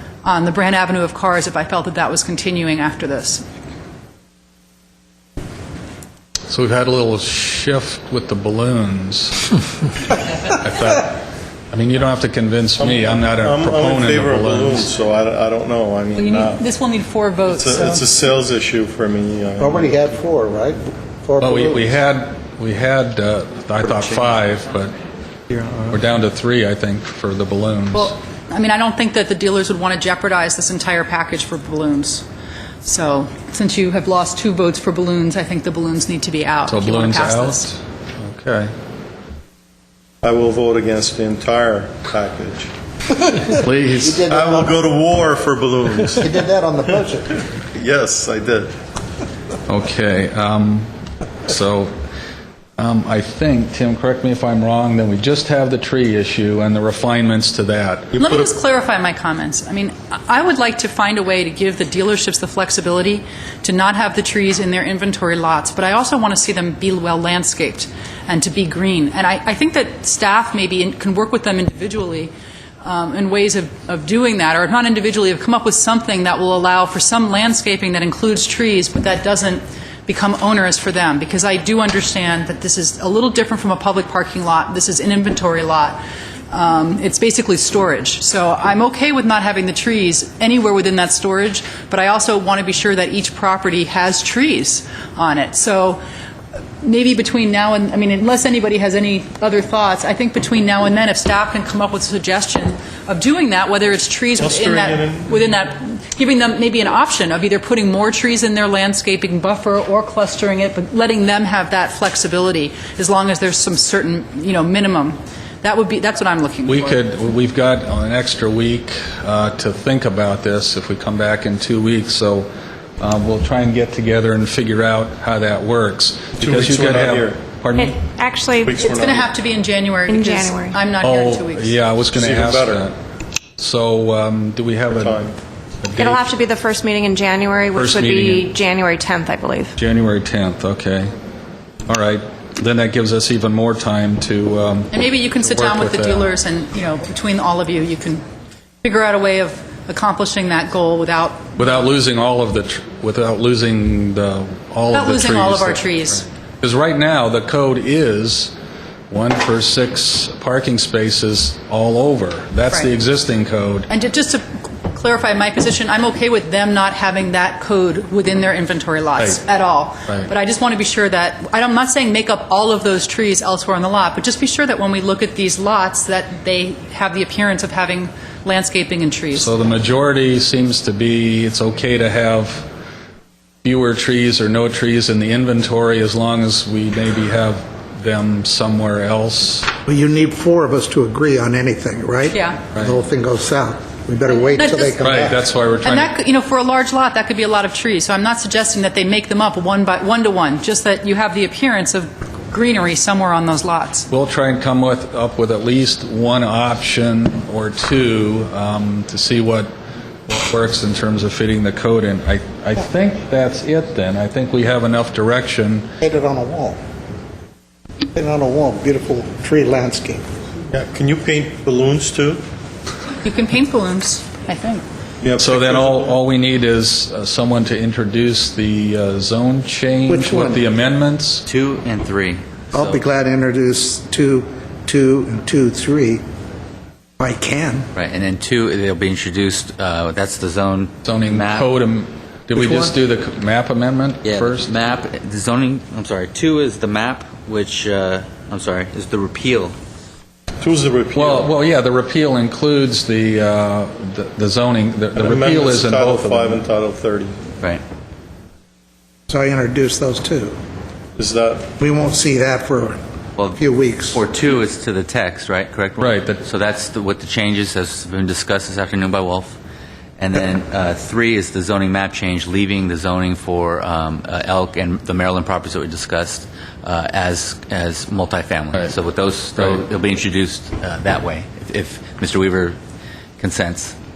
on the Brand Avenue of cars if I felt that that was continuing after this. So we've had a little shift with the balloons. I thought, I mean, you don't have to convince me, I'm not a I'm in proponent of favor of balloons, balloons. so I don't- I don't know, I Well, you mean, uh, need, this will need four votes, it's a it's so. a sales issue for me. uh, I- Already had four, right? Four Well, we we balloons. had, we had, uh, I thought five, but we're down to three, I think, for the balloons. Well, I mean, I don't think that the dealers would want to jeopardize this entire package for balloons. So, since you have lost two votes for balloons, I think the balloons need to be out. So if you wanna balloons pass this. out? Okay. I will vote against the entire package. You Please. did I that will on- go to war for balloons. you did that on the budget. Yes, I did. Okay, um, so, um, I think, Tim, correct me if I'm wrong, then we just have the tree issue and the refinements to that. Let me just clarify my comments. I mean, I I would like to find a way to give the dealerships the flexibility to not have the trees in their inventory lots, but I also want to see them be well landscaped and to be green. And I, I think that staff maybe in- can work with them individually um, in ways of, of doing that, or if not individually, have come up with something that will allow for some landscaping that includes trees, but that doesn't become onerous for them, because I do understand that this is a little different from a public parking lot. This is an inventory lot. Um, It's basically storage. So I'm okay with not having the trees anywhere within that storage, but I also want to be sure that each property has trees on it. So maybe between now and, I mean, unless anybody has any other thoughts, I think between now and then, if staff can come up with a suggestion of doing that, whether it's trees within Clustering it that, in. within that, giving them maybe an option of either putting more trees in their landscaping buffer or clustering it, but letting them have that flexibility, as long as there's some certain, you know, minimum. That would be, that's what I'm looking for. We could, we've got an extra week uh, to think about this if we come back in two weeks, so uh, we'll try and get together and figure out how that works. Because you weeks we're could not have- here. Pardon It me? actually, Weeks It's were going to not- have to be in January. In because January. I'm not here in two Oh, weeks. yeah, I was going It's to even ask better. that. So um, do we have a Time. a date? it'll have to be the first meeting in January, which First would meeting be in- January 10th, I believe. January 10th, okay. All right, then that gives us even more time to um, And maybe you can sit to work down with the that. dealers and, you know, between all of you, you can figure out a way of accomplishing that goal without, Without losing all of the, tr- without losing the, all of Without the trees. losing all of our trees. Because right now, the code is one for six parking spaces all over. That's the Right. existing code. and ju- just to clarify my position, I'm okay with them not having that code within their inventory lots Right. at all. Right. But I just want to be sure that, I don't- I'm not saying make up all of those trees elsewhere on the lot, but just be sure that when we look at these lots, that they have the appearance of having landscaping and trees. So the majority seems to be, it's okay to have fewer trees or no trees in the inventory as long as we maybe have them somewhere else. But you need four of us to agree on anything, right? Yeah. The whole thing goes south. We better wait That till they just- come Right, back. that's why we're And trying to... that, could- you know, for a large lot, that could be a lot of trees. So I'm not suggesting that they make them up one by, one to one, just that you have the appearance of greenery somewhere on those lots. We'll try and come with, up with at least one option or two um, to see what what works in terms of fitting the code in. I, I think that's it then. I think we have enough direction. Paint it on a wall. Paint it on a wall, beautiful tree landscape. Yeah, Can you paint balloons, too? You can paint balloons, I think. You have So then pictures all, of all we need is uh, someone to introduce the uh, zone change Which with one? the amendments. Two and three. I'll be So- glad to introduce two, two, and two, three, if I can. Right, and then two, they'll be introduced, uh, that's the zone. Zoning map. code, am- did we Which just one? do the c- map amendment Yeah, first? Map, the zoning, I'm sorry, two is the map, which, uh, I'm sorry, is the repeal. Choose the Well, repeal. well, yeah, the repeal includes the, uh, the the zoning, the the repeal Amendments is to in Title both of them. Five and Title 30. Right. So I introduce those two. Is that, We won't see that for Well, a few weeks. Or two is to the text, right? Correct? Wolf? Right, that- So that's the- what the changes has been discussed this afternoon by Wolf. And then uh, three is the zoning map change, leaving the zoning for um, uh, Elk and the Maryland properties that we discussed uh, as, as multifamily. Right. So with those, they'll Right. they'll be introduced uh, that way, if- if Mr. Weaver consents.